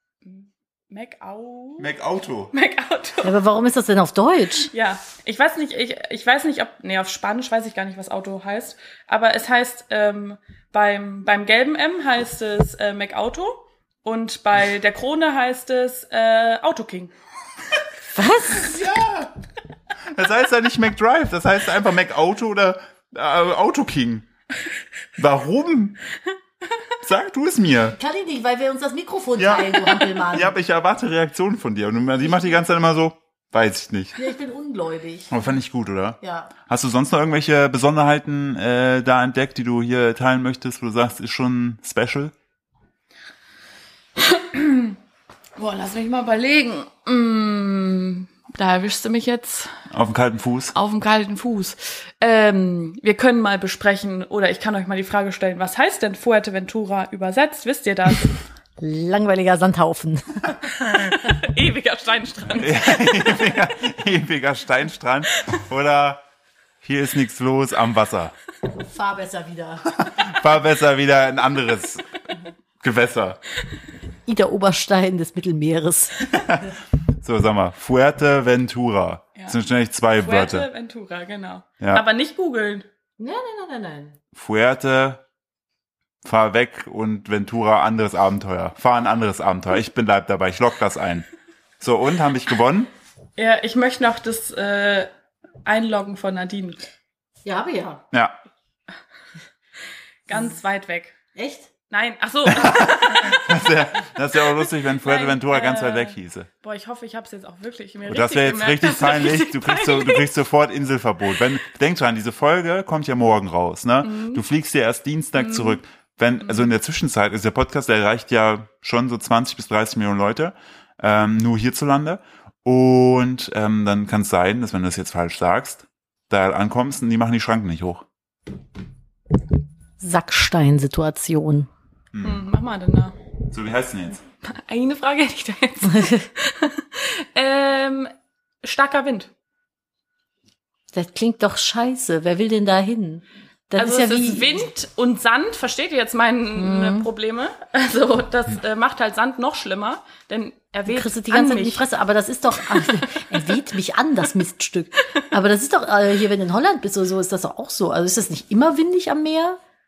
Mac Au. Mac Auto. Mac Auto. Ja, aber warum ist das denn auf Deutsch? Ja, ich weiß nicht, ich, ich weiß nicht, ob, nee, auf Spanisch weiß ich gar nicht, was Auto heißt. Aber es heißt, ähm, beim, beim gelben M heißt es äh, Mac Auto und bei der Krone heißt es äh, Auto King. Was? Das heißt ja nicht Mac Drive, das heißt einfach Mac Auto oder äh, Auto King. Warum? Sag du es mir. Kann ich nicht, weil wir uns das Mikrofon Ja. teilen, du Hampelmann. Ja, aber ich erwarte Reaktionen von dir. Und die macht die ganze Zeit immer so, weiß ich nicht. Ja, ich bin ungläubig. Aber fand ich gut, oder? Ja. Hast du sonst noch irgendwelche Besonderheiten äh, da entdeckt, die du hier teilen möchtest, wo du sagst, ist schon special? Boah, lass mich mal überlegen. Mm, da erwischst du mich jetzt Auf dem kalten Fuß? auf dem kalten Fuß. Ähm, wir können mal besprechen oder ich kann euch mal die Frage stellen, was heißt denn Fuerteventura übersetzt? Wisst ihr das? Langweiliger Sandhaufen. Ewiger Steinstrand. Ewiger Steinstrand oder hier ist nichts los am Wasser. Fahr besser wieder. Fahr besser wieder ein anderes Gewässer. Ida Oberstein des Mittelmeeres. So, sag mal, Fuerteventura. Ja. Das sind schnell zwei Wörter. Fuerteventura, genau. Ja. Aber nicht googeln. Nein, nein, nein, nein, nein. Fuerte, fahr weg und Ventura, anderes Abenteuer. Fahr ein anderes Abenteuer. Ich bin live dabei, ich lock das ein. So, und, habe ich gewonnen? Ja, ich möchte noch das äh, Einloggen von Nadine. Ja, aber ja. Ja. Ganz weit weg. Echt? Nein, ach so. Das wäre das wär auch lustig, wenn Fuerteventura Nein, ganz weit äh, weg hieße. Boah, ich hoffe, ich habe es jetzt auch wirklich mir Und Oh, das wäre jetzt gemerkt. richtig Das wär peinlich. richtig Du kriegst, so, du kriegst sofort Inselverbot. Wenn, denk dran, diese Folge kommt ja morgen raus, ne? Du fliegst ja erst Dienstag zurück. Wenn, also in der Zwischenzeit, also der Podcast der erreicht ja schon so 20 bis 30 Millionen Leute, ähm, nur hierzulande. Und ähm, dann kann es sein, dass wenn du das jetzt falsch sagst, da ankommst und die machen die Schranken nicht hoch. Sackstein-Situation. Hm, mach mal denn da. So, wie heißt denn jetzt? Eine Frage hätte ich da jetzt. ähm, starker Wind. Das klingt doch scheiße. Wer will denn da hin? Das also ist ja es wie Mhm. ist Wind und Sand, versteht ihr jetzt meine Probleme? Also das Hm. äh, macht halt Sand noch schlimmer, denn er weht Kriegst du die an ganze Zeit in die mich. Fresse, aber das ist doch, also, er weht mich an, das Miststück. Aber das ist doch, äh, hier, wenn du in Holland bist oder so, ist das doch auch so. Also ist das nicht immer windig am Meer?